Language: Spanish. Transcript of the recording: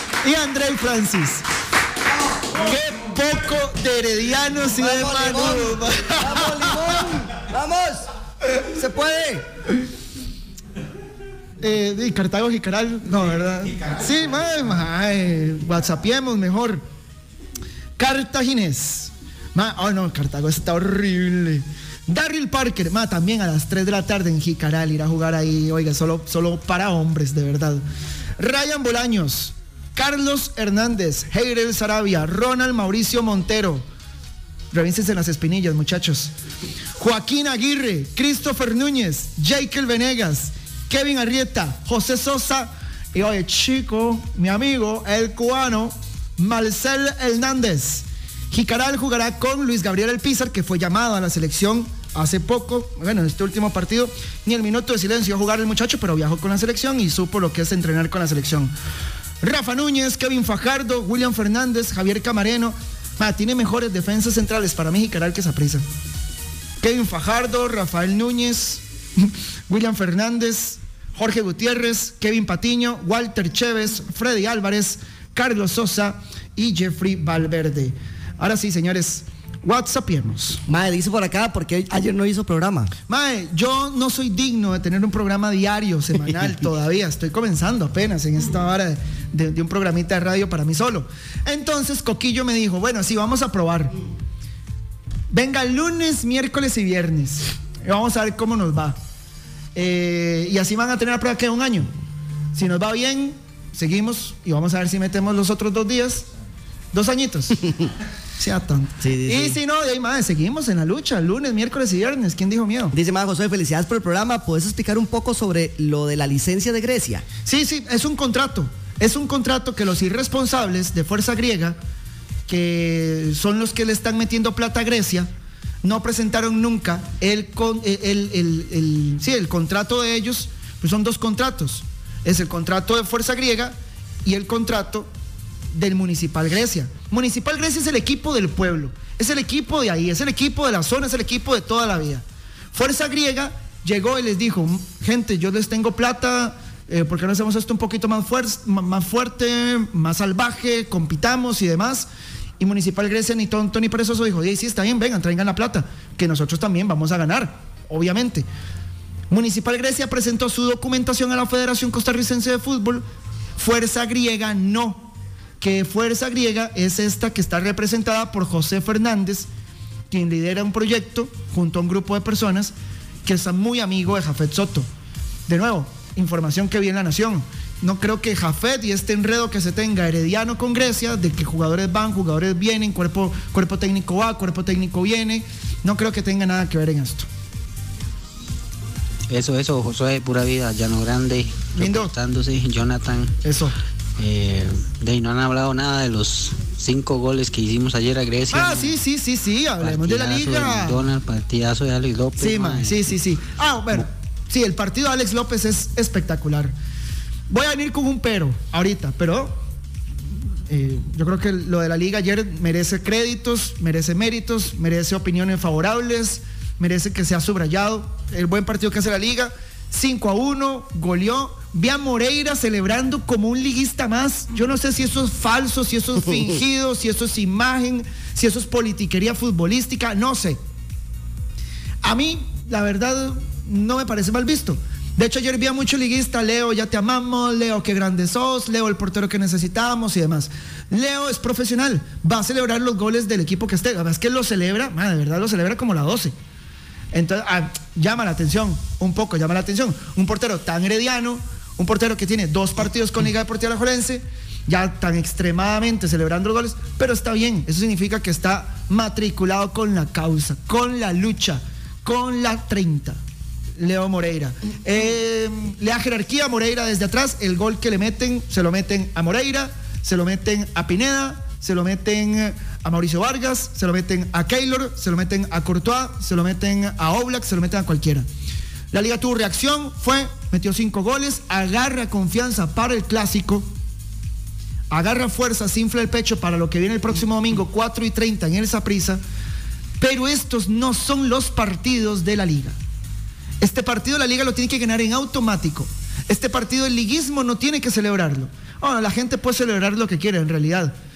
y André Francis. ¡Qué poco de heredianos y de! ¡Vamos, Limón! ¡Vamos! ¡Se puede! Eh, Cartago Jicaral, no, ¿verdad? Sí, mae, mae, whatsappiemos mejor. Cartaginés. oh no, Cartago está horrible. Darryl Parker, ma, también a las 3 de la tarde en Jicaral, ir a jugar ahí, oiga, solo, solo para hombres, de verdad. Ryan Bolaños, Carlos Hernández, Heirel Sarabia, Ronald Mauricio Montero. Revísense las espinillas, muchachos. Joaquín Aguirre, Christopher Núñez, Jekyll Venegas, Kevin Arrieta, José Sosa y oye, chico, mi amigo, el cubano, Marcel Hernández. Jicaral jugará con Luis Gabriel El Pizar, que fue llamado a la selección hace poco, bueno, en este último partido, ni el minuto de silencio a jugar el muchacho, pero viajó con la selección y supo lo que es entrenar con la selección. Rafa Núñez, Kevin Fajardo, William Fernández, Javier Camareno. tiene mejores defensas centrales para mí Jicaral que prisa. Kevin Fajardo, Rafael Núñez, William Fernández, Jorge Gutiérrez, Kevin Patiño, Walter Chévez, Freddy Álvarez, Carlos Sosa y Jeffrey Valverde. Ahora sí, señores, WhatsAppiernos. Mae, dice por acá, porque ayer no hizo programa. Mae, yo no soy digno de tener un programa diario, semanal, todavía. Estoy comenzando apenas en esta hora de, un programita de radio para mí solo. Entonces, Coquillo me dijo, bueno, sí, vamos a probar. Venga, lunes, miércoles y viernes. Y vamos a ver cómo nos va. Eh, y así van a tener la prueba que un año. Si nos va bien, seguimos y vamos a ver si metemos los otros dos días. Dos añitos. sea tanto. y si no, de ahí más, seguimos en la lucha, lunes, miércoles y viernes. ¿Quién dijo miedo? Dice más José, felicidades por el programa. ¿Puedes explicar un poco sobre lo de la licencia de Grecia? Sí, sí, es un contrato. Es un contrato que los irresponsables de Fuerza Griega, que son los que le están metiendo plata a Grecia, no presentaron nunca el, eh, el, el, sí, el contrato de ellos, pues son dos contratos. Es el contrato de Fuerza Griega y el contrato del Municipal Grecia. Municipal Grecia es el equipo del pueblo, es el equipo de ahí, es el equipo de la zona, es el equipo de toda la vida. Fuerza Griega llegó y les dijo, gente, yo les tengo plata, eh, porque no hacemos esto un poquito más, más fuerte, más salvaje, compitamos y demás. Y Municipal Grecia ni tonto ni perezoso dijo, sí, está bien, vengan, traigan la plata, que nosotros también vamos a ganar, obviamente. Municipal Grecia presentó su documentación a la Federación Costarricense de Fútbol, Fuerza Griega no que Fuerza Griega es esta que está representada por José Fernández, quien lidera un proyecto junto a un grupo de personas que es muy amigo de Jafet Soto. De nuevo, información que viene la nación. No creo que Jafet y este enredo que se tenga herediano con Grecia, de que jugadores van, jugadores vienen, cuerpo, cuerpo técnico va, cuerpo técnico viene, no creo que tenga nada que ver en esto. Eso, eso, José, pura vida, Llano Grande, Lindo. Jonathan. Eso. Eh, de ahí no han hablado nada de los cinco goles que hicimos ayer a Grecia. Ah, sí, sí, sí, sí, hablemos de la liga. Donald, partidazo de Alex López. Sí, sí, sí, sí. Ah, bueno, sí, el partido de Alex López es espectacular. Voy a venir con un pero ahorita, pero eh, yo creo que lo de la liga ayer merece créditos, merece méritos, merece opiniones favorables, merece que sea subrayado. El buen partido que hace la liga, 5 a 1, goleó Vi a Moreira celebrando como un liguista más. Yo no sé si eso es falso, si eso es fingido, si eso es imagen, si eso es politiquería futbolística, no sé. A mí, la verdad, no me parece mal visto. De hecho, ayer vi a mucho liguista, Leo, ya te amamos, Leo, qué grande sos, Leo, el portero que necesitamos y demás. Leo es profesional, va a celebrar los goles del equipo que esté. La verdad es que lo celebra, de verdad lo celebra como la 12. Entonces, ah, llama la atención, un poco llama la atención. Un portero tan herediano, un portero que tiene dos partidos con Liga Deportiva Alajuelense, ya tan extremadamente celebrando los goles, pero está bien, eso significa que está matriculado con la causa, con la lucha, con la 30. Leo Moreira. Eh, le da jerarquía a Moreira desde atrás, el gol que le meten, se lo meten a Moreira, se lo meten a Pineda, se lo meten a Mauricio Vargas, se lo meten a Keylor, se lo meten a Courtois, se lo meten a Oblak, se lo meten a cualquiera. La liga tuvo reacción, fue, metió cinco goles, agarra confianza para el clásico, agarra fuerza, se infla el pecho para lo que viene el próximo domingo, 4 y 30 en el Saprisa, pero estos no son los partidos de la liga. Este partido la liga lo tiene que ganar en automático. Este partido el liguismo no tiene que celebrarlo. Bueno, la gente puede celebrar lo que quiera en realidad